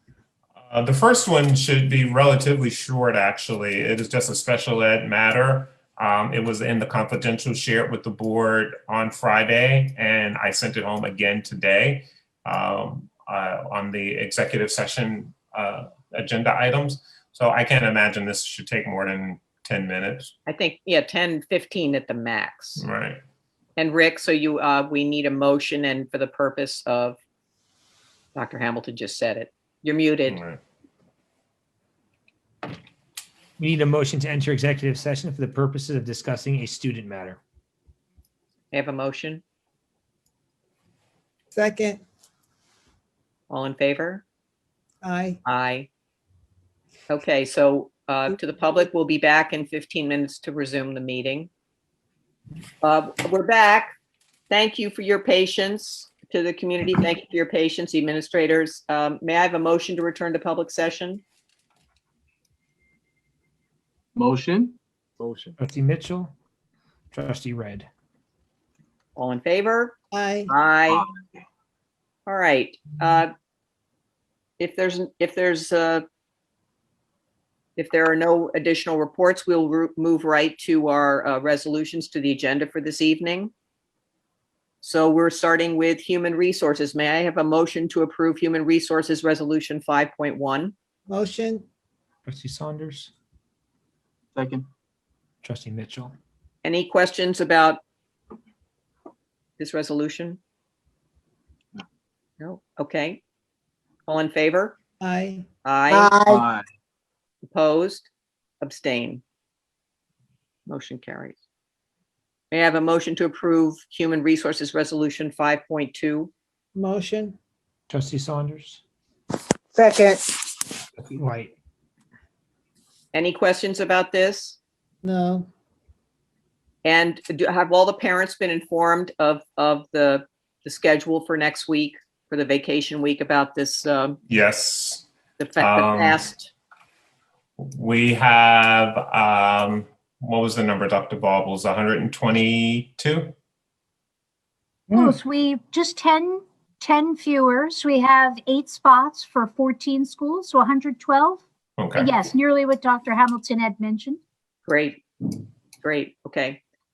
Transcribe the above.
Uh, the first one should be relatively short, actually. It is just a special ed matter. Um, it was in the confidential shared with the board on Friday, and I sent it home again today um, uh, on the executive session uh, agenda items. So I can't imagine this should take more than 10 minutes, I think, yeah, 10, 15 at the max. right? And Rick, so you, uh, we need a motion and for the purpose of, Dr. Hamilton just said it, you're muted. Right. We need a motion to enter executive session for the purposes of discussing a student matter. I Have a motion? Second, All in favor? aye. Aye. Okay, so uh, to the public, we'll be back in 15 minutes to resume the meeting. Uh, We're back. Thank you for your patience to the community. Thank you for your patience, the administrators. Um, May I have a motion to return to public session? Motion? Trustee Mitchell, trustee Red. All in favor? Aye. Aye. All right. uh, If there's, if there's, uh, if there are no additional reports, we'll ru- move right to our uh, resolutions to the agenda for this evening. So we're starting with human resources. May I have a motion to approve human resources resolution 5.1? Motion, Trustee Saunders, Second? trustee Mitchell. Any questions about this resolution? No? Okay. All in favor? aye. Aye. Aye. Opposed? Abstain? Motion carries. May I have a motion to approve Human Resources Resolution 5.2? Motion, Trustee Saunders, Second, trustee White, Any questions about this? no. And do- have all the parents been informed of, of the, the schedule for next week, for the vacation week about this, um, Yes. the fa- the Um, fast? We have, um, what was the number, Dr. Baubles, hundred and twenty-two? Close. We just 10, 10 fewer. So we have eight spots for 14 schools, so 112. Okay, But Yes, nearly what Dr. Hamilton had mentioned. Great, great, okay.